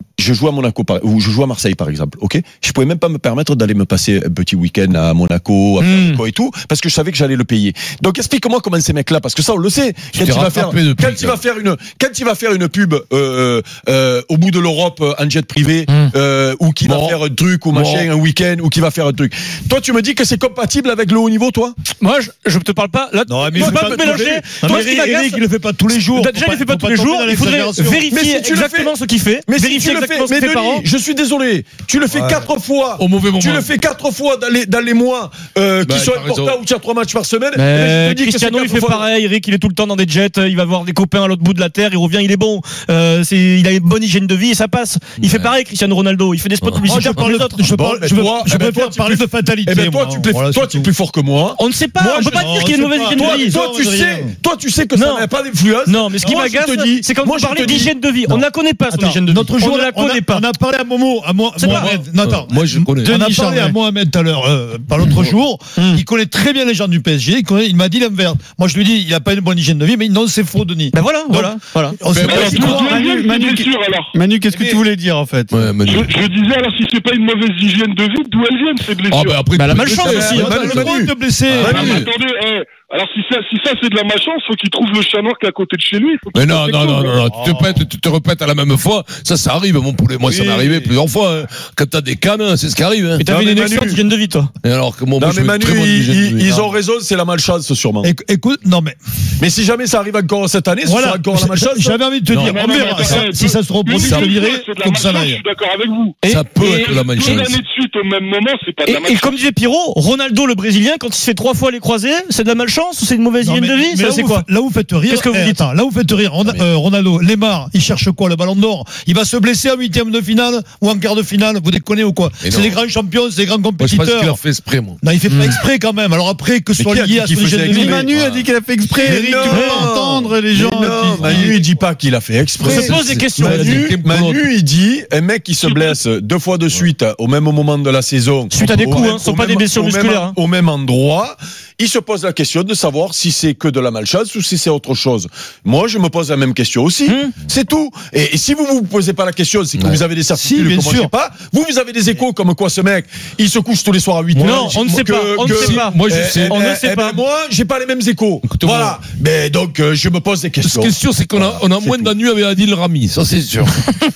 je joue à Monaco par- ou je joue à Marseille par exemple, ok Je pouvais même pas me permettre d'aller me passer un petit week-end à Monaco, à Monaco et tout, parce que je savais que j'allais le payer. Donc explique-moi comment ces mecs-là, parce que ça on le sait. Quand il va faire, depuis, quand il va faire une, quand il va faire une pub euh, euh, au bout de l'Europe euh, en jet privé, euh, ou qui va Mort. faire un truc ou machin un week-end, ou qui va faire un truc. Toi tu me dis que c'est compatible avec le haut niveau, toi Moi, je, je te parle pas. Là, Non, mais faut il pas fait me pas tous les- mélanger. Non, Toi, mais ce qui m'agace, Eric, il le fait pas tous les jours. déjà, il Faut le fait pas faut tous les tomber jours. dans Il faudrait l'exagération. Mais si vérifier tu le exactement ce qu'il fait. Mais si vérifier tu le fais, exactement ce mais qu'il fait par an. Denis, je suis désolé, tu le fais quatre fois. Au mauvais moment. Tu le fais quatre fois dans les, dans les mois euh, Bah, qui sont t'as raison. importants où tu as trois matchs par semaine. Eh ben, je Mais te dis que Euh, Cristiano c'est il quatre fait fois. pareil, Eric il est tout le temps dans des jets, il va voir des copains à l'autre bout de la terre, il revient, il est bon, Euh, c'est- il a une bonne hygiène de vie et ça passe. Il fait pareil Cristiano Ronaldo, il fait des spots Moi, Oh, je publicitaires pour parle les de- autres. je parle- Bon, ben, je veux- toi, je eh ben, préfère toi, tu parler plais- de fatalité. Eh ben, toi, moi, hein. tu, plais- voilà, toi, c'est tu tout. plais fort que moi. On ne sait pas, Moi, on ne peut je- pas non, dire qu'il y a je une sais mauvaise pas. hygiène Toi- de vie. Toi, tu Non, sais, Adrien. toi, tu sais que Non. ça n'a pas d'influence. Non, mais ce qui Moi, je m'agace, te dis- c'est quand moi, vous je parlez te dis- d'hygiène de vie. On Non. ne la connaît pas, son Attends, hygiène de vie. notre on jour, ne la on a- connaît pas. On a parlé à Momo, à Mo- C'est pas Mohamed. Non, attends. Moi, je connais. On a Denis parlé Charvet. à Mohamed tout à l'heure, euh, par l'autre jour. Il connaît très bien les gens du PSG. Il, connaît- il m'a dit l'inverse. Moi, je lui dis, il a pas une bonne hygiène de vie, mais non, c'est faux, Denis. Ben voilà, voilà, voilà. On sait Ben, pas ben, si- écoute, Non, Manu, Manu, Manu, Manu, qui- alors. Manu, qu'est-ce que tu voulais dire en fait Ouais, mais- Je, je disais alors si c'est pas une mauvaise hygiène de vie, d'où elles viennent ces blessures Ah, bah après, Bah, la tu- malchance tu- aussi, tu- mais hein, tu- t'as le droit de te blesser. Ah, mais Manu. attendez, eh, alors si ça, si ça c'est de la malchance, faut qu'il trouve le chat noir qui est à côté de chez lui. Faut qu'il Mais non, fasse non, quelque non, chose. hein. non, non, tu te pètes, tu te repètes à la même fois. Ça, ça arrive, mon poulet. Moi, ça m'est arrivé plusieurs fois. hein. Quand t'as des cannes, hein, c'est ce qui arrive. Hein. Mais t'avais Non, une mais excellente Manu- hygiène de vie, toi. Et alors que moi, Non, mais moi, je fais une Manu, très bonne ils, hygiène de hein. ils- vie. ils ont raison, c'est la malchance, sûrement. Éc- Écoute, non, mais Mais si jamais ça arrive encore cette année, ce voilà. sera encore la hein. malchance. J'avais envie de te Non. dire, Non, on mais verra. attends, Ça- attends, Si ça se reproduit, je Une te fois, dirai. c'est de la Faut que ça malchance, n'aille. Je suis d'accord avec vous. Ça peut Et- être la Deux malchance. années de suite au même moment, c'est pas de Et, la et malchance. comme disait Pierrot, Ronaldo le Brésilien, quand il se fait trois fois les croisés, c'est de la malchance ou c'est une mauvaise Non, hygiène mais- de vie mais Ça là c'est où quoi vous- Là où vous faites rire. Qu'est-ce que vous eh, dites attends, Là où vous faites rire. Ron- euh, Ronaldo, Lemar, il cherche quoi Le ballon d'or Il va se blesser en huitième de finale ou en quart de finale Vous déconnez ou quoi Mais C'est non. des grands champions, c'est des grands Moi, je pense qu'il a compétiteurs. fait exprès, moi. Non, il fait pas exprès quand même. Alors après, que ce Mais soit qui a dit lié à qu'il son hygiène faisait de vie. exprès Manu a dit qu'elle a fait exprès. Mais Eric, tu non. peux entendre les gens. Mais non, qui- Manu, il dit pas qu'il a fait On exprès. se pose des questions. Manu, Manu- Manu, il dit un mec qui se blesse deux fois de suite euh, au même moment de la saison. Suite à des au coups, même- hein, ce sont au pas même- des blessures au même- musculaires, hein. Au même endroit, il se pose la question de savoir si c'est que de la malchance ou si c'est autre chose. Moi, je me pose la même question aussi. Hmm. C'est tout. Et, et si vous vous posez pas la question, c'est que vous avez des certitudes, Si, bien comme on sûr. sait pas. Vous, vous avez des échos comme quoi ce mec, il se couche tous les soirs à 8 Non, heures. on ne sait Que- pas, on ne que- sait pas. Moi, je Eh, sais. eh, On ne eh, sait eh ben, pas. moi, j'ai pas les mêmes échos. Écoute-moi. Voilà. Mais donc, euh, je me pose des Ce questions. qui est sûr, c'est qu'on a, on a moins d'ennuis avec Adil Rami. Ça, c'est sûr.